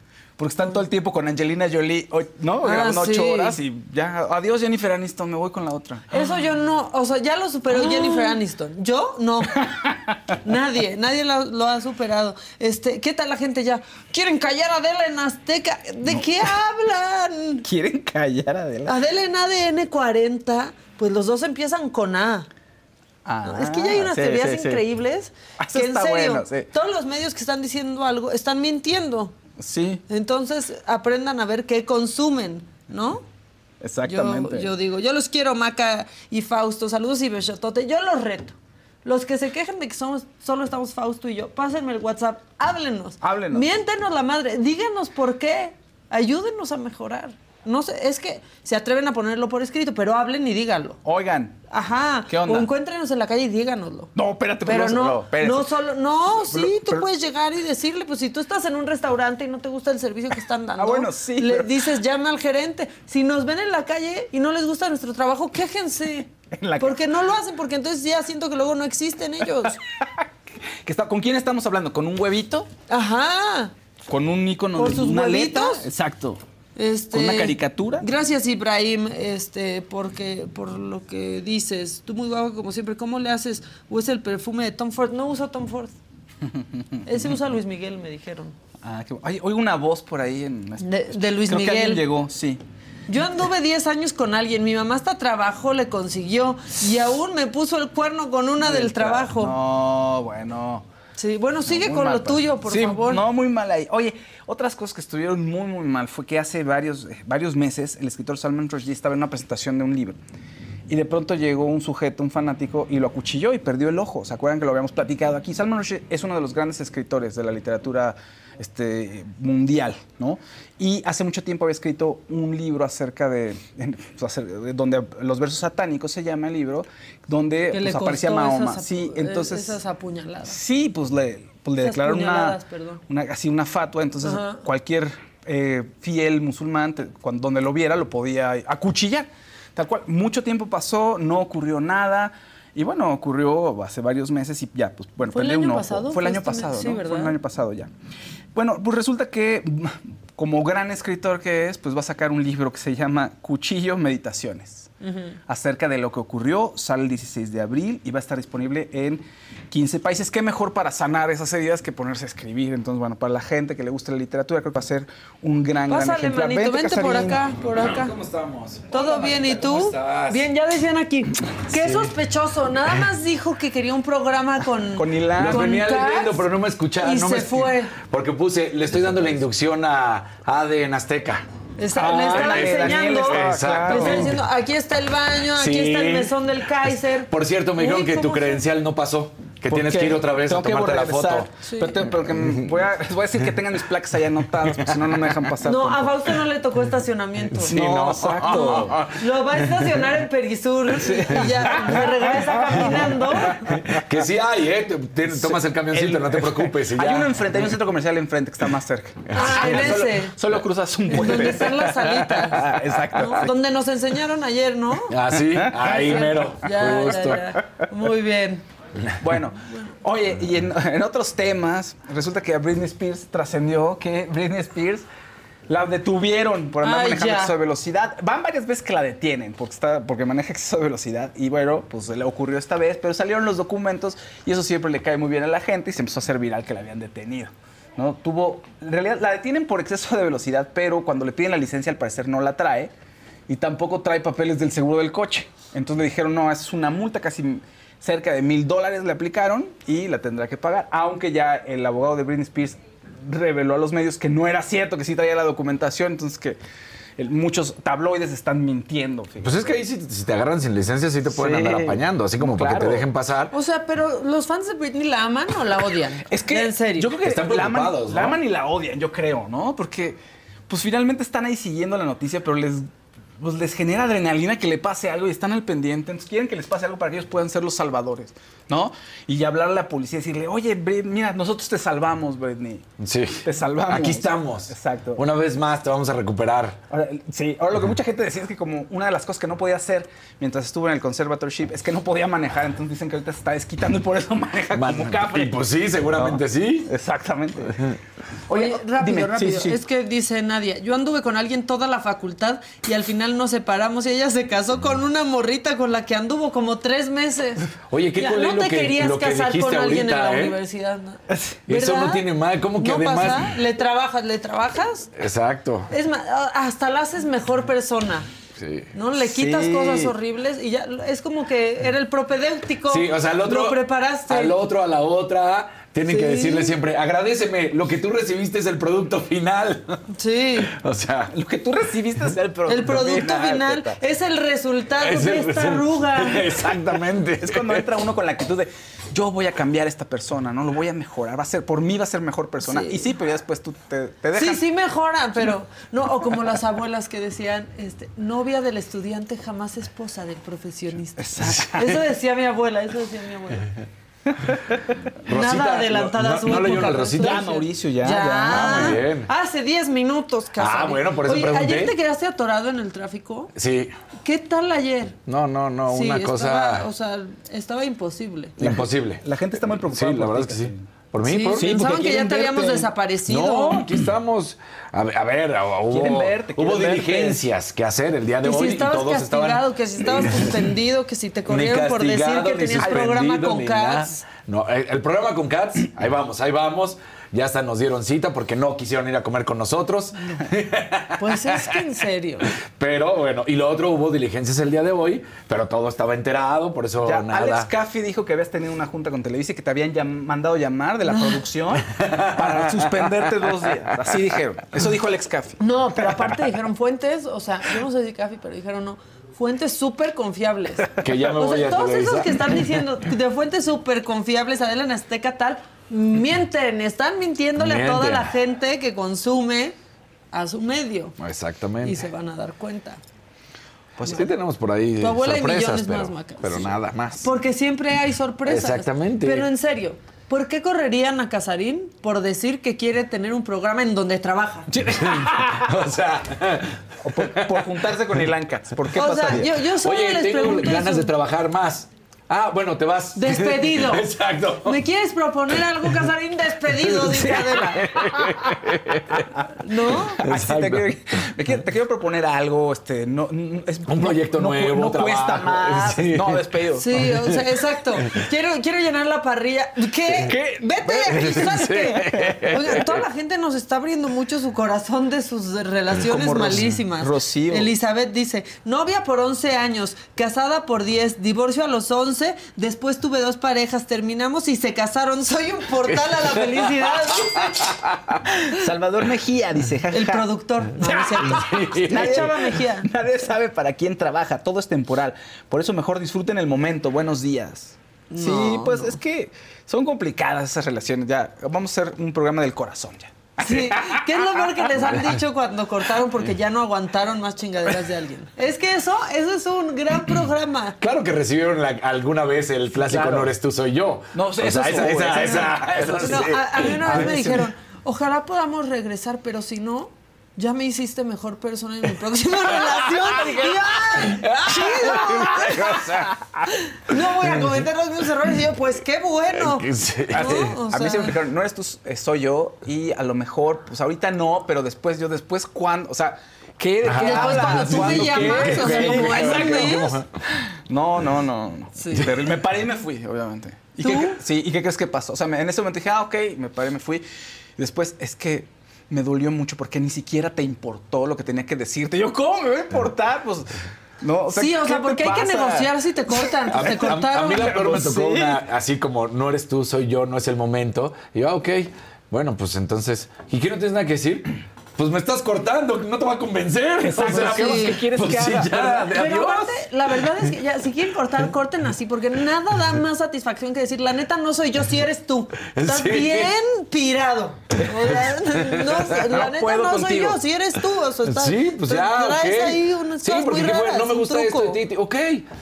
Porque están todo el tiempo con Angelina Jolie, o- ¿no? Ah, Graban ocho sí. horas y ya. Adiós, Jennifer Aniston, me voy con la otra. Eso yo no, o sea, ya lo superó Ah. Jennifer Aniston. Yo no. Nadie, nadie la- lo, ha superado. Este, ¿qué tal la gente ya? ¿Quieren callar a Adela en Azteca? ¿De qué hablan? ¿Quieren callar a Adela? Adela en ADN 40, pues los dos empiezan con A. ¿no? es que ya hay unas Ah, sí, teorías sí, sí. increíbles Eso que en está serio, bueno, sí. todos los medios que están diciendo algo están mintiendo. Sí, Entonces, aprendan a ver qué consumen, ¿no? exactamente. Yo, yo digo, yo los quiero, Maca y Fausto. Saludos y besotote. Yo los reto. Los que se quejan de que somos, solo estamos Fausto y yo, pásenme el WhatsApp, háblenos. Háblenos. Miéntenos la madre, díganos por qué. Ayúdenos a mejorar. No sé, es que se atreven a ponerlo por escrito, pero hablen y díganlo. Oigan. Ajá. ¿Qué onda? O encuéntrenos en la calle y díganoslo. No, espérate, pues Pero no, no, espérate. no solo, no, sí, Pero- tú pero- puedes llegar y decirle, pues si tú estás en un restaurante y no te gusta el servicio que están dando, Ah, bueno, sí, le pero- dices, llama al gerente. Si nos ven en la calle y no les gusta nuestro trabajo, quéjense. En la ca- porque no lo hacen, porque entonces ya siento que luego no existen ellos. ¿Que está- ¿Con quién estamos hablando? ¿Con un huevito? Ajá. ¿Con un icono ¿Con de sus una aleta? huevitos? Exacto. Este, ¿Con una caricatura? Gracias, Ibrahim, este, porque, por lo que dices. Tú muy guapo, como siempre. ¿Cómo le haces? ¿O es el perfume de Tom Ford? No uso Tom Ford. Ese usa Luis Miguel, me dijeron. Ah, qué bu- Ay, oigo una voz por ahí en las- De- de Luis Creo Miguel. que alguien llegó, sí. Yo anduve 10 años con alguien, mi mamá hasta trabajo le consiguió y aún me puso el cuerno con una del trabajo. No, bueno. Sí, bueno, sigue Muy con mal, lo pero- tuyo, por Sí, favor. No, muy mal ahí. Oye, otras cosas que estuvieron muy, muy mal fue que hace varios, eh, varios meses el escritor Salman Rushdie estaba en una presentación de un libro. Y de pronto llegó un sujeto, un fanático, y lo acuchilló y perdió el ojo. ¿Se acuerdan que lo habíamos platicado aquí? Salman Rushdie es uno de los grandes escritores de la literatura este, mundial, ¿no? Y hace mucho tiempo había escrito un libro acerca de, en- pues, acerca de- donde los versos satánicos se llama el libro, donde que le pues, costó aparecía Mahoma. esas apu- Sí, eh, entonces... esas apuñaladas. Sí, pues le, pues le Esas declararon una, puñaladas, perdón. una- así una fatua, entonces Ajá. cualquier eh, fiel musulmán, te- cuando, donde lo viera, lo podía acuchillar. Tal cual, mucho tiempo pasó, no ocurrió nada. Y bueno, ocurrió hace varios meses y ya, pues bueno, ¿Fue el perdió año un ojo. pasado? Fue el año Fue este mes, pasado, sí, ¿no? ¿verdad? Fue el año pasado ya. Bueno, pues resulta que como gran escritor que es, pues va a sacar un libro que se llama Cuchillo Meditaciones, acerca de lo que ocurrió, sale el 16 de abril y va a estar disponible en 15 países. Qué mejor para sanar esas heridas que ponerse a escribir. Entonces, bueno, para la gente que le gusta la literatura, creo que va a ser un gran, gran Pásale, ejemplar. manito, vente por Casarín. acá, por acá. ¿Cómo estamos? ¿Todo bien? ¿Y tú? Bien, ya decían aquí. Qué sospechoso. Nada más dijo que quería un programa con. Con Ilan. Los Con venía Katz leyendo, pero no me escuchaba. Y no se me- fue. Porque puse, le estoy dando la inducción a ADE en Azteca. Está- Ah, le estaba Daniel enseñando. estaba, Le Exacto. estaba diciendo, aquí está el baño, aquí Sí. está el mesón del Kaiser. Por cierto, me Uy, dijeron que tu ¿cómo se- credencial no pasó, que ¿Por tienes qué? que ir otra vez a Tengo que tomarte la regresar. foto. Sí. Pero, te- pero que me- voy a, les voy a decir que tengan mis placas ahí anotadas, porque si no, no me dejan pasar. No, tampoco. a Fausto no le tocó estacionamiento. Sí, no, exacto. Lo va a estacionar en Perisur y ya se regresa caminando. Que sí hay, ¿eh? Te- te- tomas el camioncito, no te preocupes. y ya. Hay uno enfrente, hay un centro comercial enfrente que está más cerca. Ah, en Solo, ese. solo cruzas un puente. Donde están las Ah, salitas. Exacto. ¿no? Donde nos enseñaron ayer, ¿no? Ah, sí, ¿Eh? ahí Ya, mero. ya, Justo. ya. Muy bien. Bueno, oye, y en, en otros temas, resulta que a Britney Spears trascendió que Britney Spears la detuvieron por andar Ay, manejando ya. exceso de velocidad. Van varias veces que la detienen porque, está, porque maneja exceso de velocidad y bueno, pues se le ocurrió esta vez, pero salieron los documentos y eso siempre le cae muy bien a la gente y se empezó a hacer viral que la habían detenido. ¿no? Tuvo, en realidad la detienen por exceso de velocidad, pero cuando le piden la licencia al parecer no la trae y tampoco trae papeles del seguro del coche. Entonces le dijeron, no, es una multa casi cerca de mil dólares le aplicaron y la tendrá que pagar, aunque ya el abogado de Britney Spears reveló a los medios que no era cierto, que sí traía la documentación, entonces que el- muchos tabloides están mintiendo. fíjate. Pues es que ahí si, si te agarran sin licencia sí te pueden Sí. andar apañando, así como para que Claro. te dejen pasar. O sea, pero los fans de Britney la aman o la odian. Es que Pues, en serio. yo creo que Están la, aman, preocupados, la ¿no? aman y la odian, yo creo, ¿no? Porque pues finalmente están ahí siguiendo la noticia, pero les pues, les genera adrenalina que le pase algo y están al pendiente, entonces quieren que les pase algo para que ellos puedan ser los salvadores, ¿no? Y hablar a la policía y decirle, "Oye, Brit, mira, nosotros te salvamos, Britney." Sí. Te salvamos. Aquí estamos. Exacto. Una vez más te vamos a recuperar. Ahora, sí, ahora lo que mucha gente decía es que como una de las cosas que no podía hacer mientras estuvo en el conservatorship es que no podía manejar, entonces dicen que ahorita se está desquitando y por eso maneja como Man- cafre. Y pues sí, seguramente sí. Exactamente. Oye, rápido, dime. Sí, rápido. sí, sí. Es que dice Nadia, yo anduve con alguien toda la facultad y al final nos separamos y ella se casó con una morrita con la que anduvo como tres meses. Oye, qué Ya, cool es No lo te que- querías lo que casar dijiste con alguien en ahorita, la ¿eh? universidad. ¿no? Eso ¿Verdad? no tiene mal, ¿cómo que ¿No además- pasa? Le trabajas, le trabajas. Exacto. Es más, a- hasta la haces mejor persona. Sí. ¿No? Le quitas Sí. cosas horribles y ya es como que era el propedéutico. Sí, o sea, al otro. Lo preparaste. Al otro, a la otra. Tienen que Sí. decirle siempre, agradeceme, lo que tú recibiste es el producto final. Sí. o sea, Lo que tú recibiste es el producto. El producto final Teta. es el resultado es de el- esta es el- arruga. Exactamente. Es cuando entra uno con la actitud de yo voy a cambiar a esta persona, ¿no? Lo voy a mejorar, va a ser, por mí va a ser mejor persona. Sí. Y sí, pero ya después tú te, te dejas. Sí, sí mejora, pero no, o como las abuelas que decían, este, novia del estudiante jamás esposa del profesionista. Eso decía mi abuela, eso decía mi abuela. Nada adelantada no, a su no, época. leyeron el Rosita. Ya, Mauricio, ya, Ya. ya. Ah, muy bien. Hace 10 minutos, casi. Ah, bueno, por eso Oye, pregunté. ¿Ayer te quedaste atorado en el tráfico? Sí. ¿Qué tal ayer? No, no, no, Sí, una estaba- cosa O sea, estaba imposible. imposible. La gente está muy Sí, preocupada. la por verdad es ti, que sí. Catarina. ¿Por mí? Sí, ¿Por pensaban porque que ya quieren te habíamos verte. desaparecido. No, aquí estamos. A ver, a ver, a- hubo, Quieren verte, hubo quieren verte. diligencias que hacer el día de Que si hoy estabas y todos castigado, estaban que si estabas suspendido, que si te corrieron por decir castigado, que ni tenías suspendido, programa con ni nada. Cats. No, el, el programa con Cats, ahí vamos, ahí vamos. ya hasta nos dieron cita porque no quisieron ir a comer con nosotros. Pues es que en serio. Pero bueno, y lo otro hubo diligencias el día de hoy, pero todo estaba enterado, por eso Ya, nada. Alex Caffey dijo que habías tenido una junta con Televisa y que te habían llam- mandado llamar de la producción para suspenderte dos días. Así dijeron. Eso dijo Alex Caffey. No, pero aparte dijeron fuentes, o sea, yo no sé si Cafi, pero dijeron no. Fuentes súper confiables. Que ya me o voy sea, a todos esos Televisa. que están diciendo de fuentes súper confiables, Adela en Azteca, tal, mienten, están mintiéndole a toda Mienten. la gente que consume a su medio. Exactamente. Y se van a dar cuenta. Pues sí tenemos por ahí Tu abuela y sorpresas, millones pero, más, Maca. pero Sí. nada más. Porque siempre hay sorpresas. Exactamente. Pero en serio, ¿por qué correrían a Casarín por decir que quiere tener un programa en donde trabaja? o sea, O por, por juntarse con Ilanka. ¿Por qué o sea, pasaría? yo, yo solo oye, les tengo pregunto ganas eso. de trabajar más. Ah, bueno, te vas. Despedido. Exacto. ¿Me quieres proponer algo, Casarín? Despedido, dice Adela. ¿No? Ay, sí, te, Exacto. quiero, me quiero- te quiero proponer algo, este, no, no- es- Un proyecto no- nuevo, no cuesta trabajo. más, Sí. no despedido. Sí, o sea, exacto. Quiero, quiero llenar la parrilla. ¿Qué? ¿Qué? Vete de aquí, salte. Oigan, toda la gente nos está abriendo mucho su corazón de sus relaciones Como Ros- malísimas. Rocío. Elizabeth dice, novia por 11 años, casada por 10, divorcio a los 11, después tuve dos parejas, terminamos y se casaron. Soy un portal a la felicidad. Salvador Mejía dice, jajaja. El productor. No, no es cierto. La chava Mejía. Nadie sabe para quién trabaja, todo es temporal. Por eso mejor disfruten el momento. Buenos días. sí, No, pues no. es que son complicadas esas relaciones. Ya, vamos a hacer un programa del corazón ya. Sí. ¿Qué es lo peor que les han dicho cuando cortaron porque ya no aguantaron más chingaderas de alguien? Es que eso, eso es un gran programa. Claro que recibieron la- alguna vez el clásico Claro. no eres tú, soy yo. No, O sí, sea, eso esa, estuvo, esa, eso esa, estuvo. esa, No, sí. a, a mí una A vez me ver, sí. dijeron, ojalá podamos regresar, pero si no, ya me hiciste mejor persona en mi próxima Ah, relación. "Ah, Y yo, ¡ay, chido! No voy a cometer los mismos errores. Y yo, pues qué bueno. Que sí. ¿No? O a mí sea, siempre me dijeron, no eres tú, eh, soy yo. Y a lo mejor, pues ahorita no, pero después yo, después cuándo. O sea, ¿qué, ¿de qué Después hablas? cuando tú me ¿Cuándo? llamas, ¿Qué? o sea, Sí, como hace un exacto. mes. No, no, no. no. Sí. Terrible. Me paré y me fui, obviamente. ¿Y ¿Tú? Qué, sí, ¿y qué crees que pasó? O sea, me- en ese momento dije, ah, ok, me paré y me fui. Y después, es que me dolió mucho porque ni siquiera te importó lo que tenía que decirte. Yo, ¿cómo me va a importar? Pues, no, o sea, sí, o ¿qué sea, te porque hay que pasa? negociar si te cortan. A pues, mí, te a- cortaron. a mí la peor me Sí. tocó una así como no eres tú, soy yo, no es el momento. Y yo, ah, ok, bueno, pues entonces, ¿y qué no tienes nada que decir? Pues me estás cortando, no te va a convencer. Exacto, ¿qué- pues, qué quieres pues que sí, haga? ya, de Pero adiós. aparte, la verdad es que ya, si quieren cortar, corten así, porque nada da más satisfacción que decir, la neta no soy yo, si eres tú. Estás Sí. bien pirado. O sea, no sé, la No neta puedo no soy contigo. yo, si eres tú. O sea, estás- Sí, pues ya, ok. Traes ahí unas sí, cosas porque muy qué bueno, raras, no me un gusta esto de truco. ti, de ti. Ok.